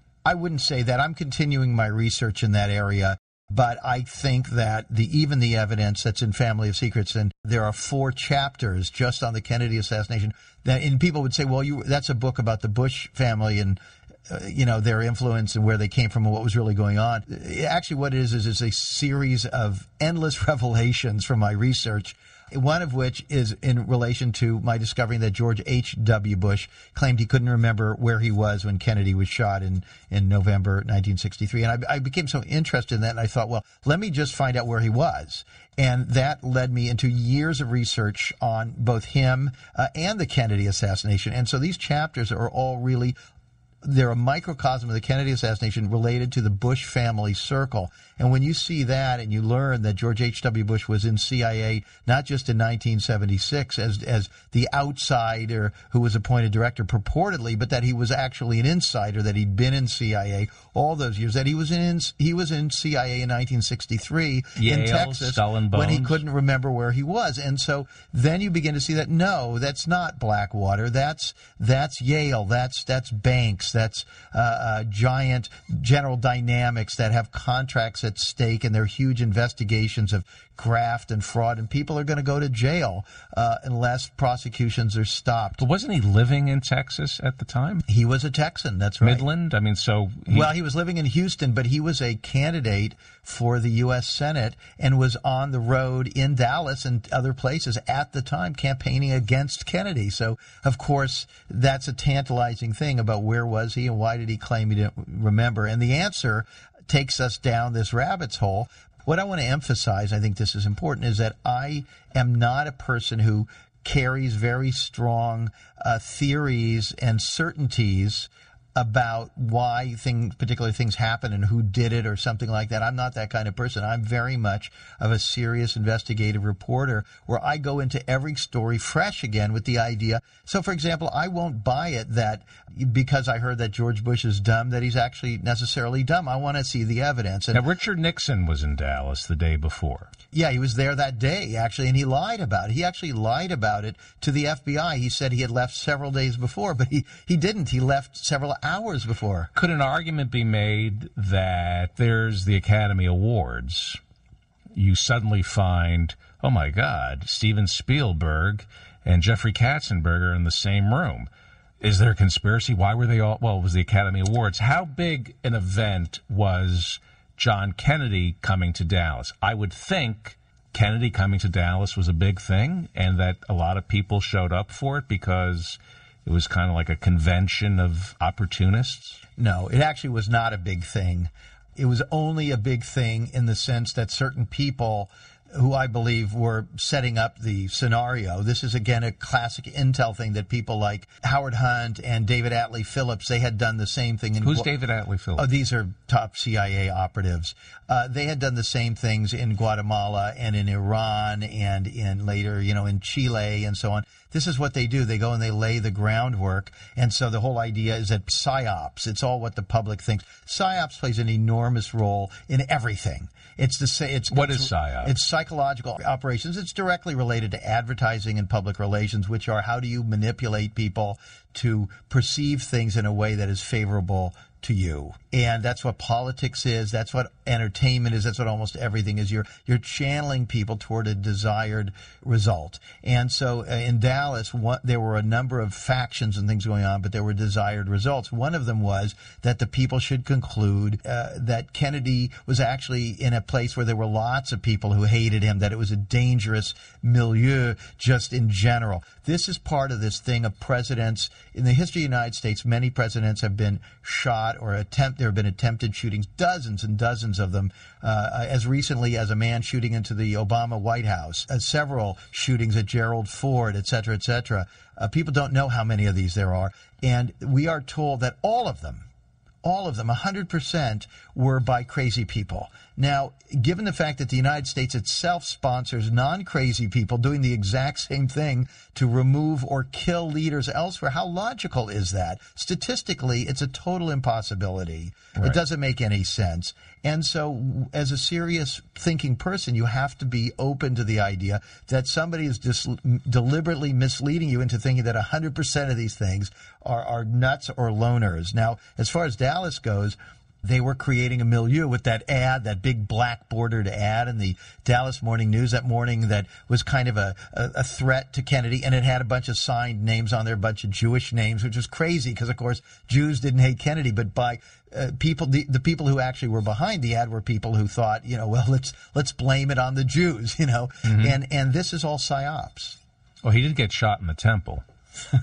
I wouldn't say that. I'm continuing my research in that area. But I think that the even the evidence that's in Family of Secrets, and there are four chapters just on the Kennedy assassination. That and people would say, well, you that's a book about the Bush family and uh, you know their influence and where they came from and what was really going on. Actually, what it is is it's a series of endless revelations from my research one of which is in relation to my discovering that George H.W. Bush claimed he couldn't remember where he was when Kennedy was shot in, in November 1963. And I, I became so interested in that, and I thought, well, let me just find out where he was. And that led me into years of research on both him uh, and the Kennedy assassination. And so these chapters are all really they're a microcosm of the Kennedy assassination related to the Bush family circle. And when you see that and you learn that George H.W. Bush was in CIA not just in 1976 as, as the outsider who was appointed director purportedly, but that he was actually an insider, that he'd been in CIA all those years, that he was in, he was in CIA in 1963 Yale, in Texas when he couldn't remember where he was. And so then you begin to see that no, that's not Blackwater. That's, that's Yale. That's, that's Banks that's uh, uh, giant General Dynamics that have contracts at stake and they're huge investigations of graft and fraud, and people are going to go to jail uh, unless prosecutions are stopped. But wasn't he living in Texas at the time? He was a Texan. That's right. Midland. I mean, so he... well, he was living in Houston, but he was a candidate for the U.S. Senate and was on the road in Dallas and other places at the time campaigning against Kennedy. So, of course, that's a tantalizing thing about where was he and why did he claim he didn't remember? And the answer takes us down this rabbit's hole what I want to emphasize, I think this is important, is that I am not a person who carries very strong uh, theories and certainties about why thing, particular things happen and who did it or something like that. I'm not that kind of person. I'm very much of a serious investigative reporter where I go into every story fresh again with the idea. So, for example, I won't buy it that because I heard that George Bush is dumb, that he's actually necessarily dumb. I want to see the evidence. And now, Richard Nixon was in Dallas the day before. Yeah, he was there that day, actually, and he lied about it. He actually lied about it to the FBI. He said he had left several days before, but he, he didn't. He left several hours before. Could an argument be made that there's the Academy Awards? You suddenly find, oh my God, Steven Spielberg and Jeffrey Katzenberg are in the same room. Is there a conspiracy? Why were they all? Well, it was the Academy Awards. How big an event was John Kennedy coming to Dallas? I would think Kennedy coming to Dallas was a big thing and that a lot of people showed up for it because it was kind of like a convention of opportunists? No, it actually was not a big thing. It was only a big thing in the sense that certain people who I believe were setting up the scenario. This is again a classic intel thing that people like Howard Hunt and David Atlee Phillips they had done the same thing. In Who's Gu- David Atlee Phillips? Oh, these are top CIA operatives. Uh, they had done the same things in Guatemala and in Iran and in later, you know, in Chile and so on. This is what they do. They go and they lay the groundwork. And so the whole idea is that psyops, it's all what the public thinks. Psyops plays an enormous role in everything. It's the say it's what is psyops? It's psychological operations. It's directly related to advertising and public relations, which are how do you manipulate people to perceive things in a way that is favorable to you. And that's what politics is. That's what entertainment is. That's what almost everything is. You're, you're channeling people toward a desired result. And so uh, in Dallas, there were a number of factions and things going on, but there were desired results. One of them was that the people should conclude uh, that Kennedy was actually in a place where there were lots of people who hated him, that it was a dangerous milieu just in general. This is part of this thing of presidents. In the history of the United States, many presidents have been shot or attempt. There have been attempted shootings, dozens and dozens of them, uh, as recently as a man shooting into the Obama White House, uh, several shootings at Gerald Ford, et cetera, et cetera. Uh, people don't know how many of these there are, and we are told that all of them all of them, 100%, were by crazy people. Now, given the fact that the United States itself sponsors non crazy people doing the exact same thing to remove or kill leaders elsewhere, how logical is that? Statistically, it's a total impossibility. Right. It doesn't make any sense. And so, as a serious thinking person, you have to be open to the idea that somebody is dis- deliberately misleading you into thinking that 100% of these things are, are nuts or loners. Now, as far as Dallas goes, they were creating a milieu with that ad, that big black bordered ad in the Dallas Morning News that morning that was kind of a, a, a, threat to Kennedy. And it had a bunch of signed names on there, a bunch of Jewish names, which was crazy because, of course, Jews didn't hate Kennedy, but by uh, people, the, the people who actually were behind the ad were people who thought, you know, well, let's, let's blame it on the Jews, you know, mm-hmm. and, and this is all psyops. Well, he did get shot in the temple.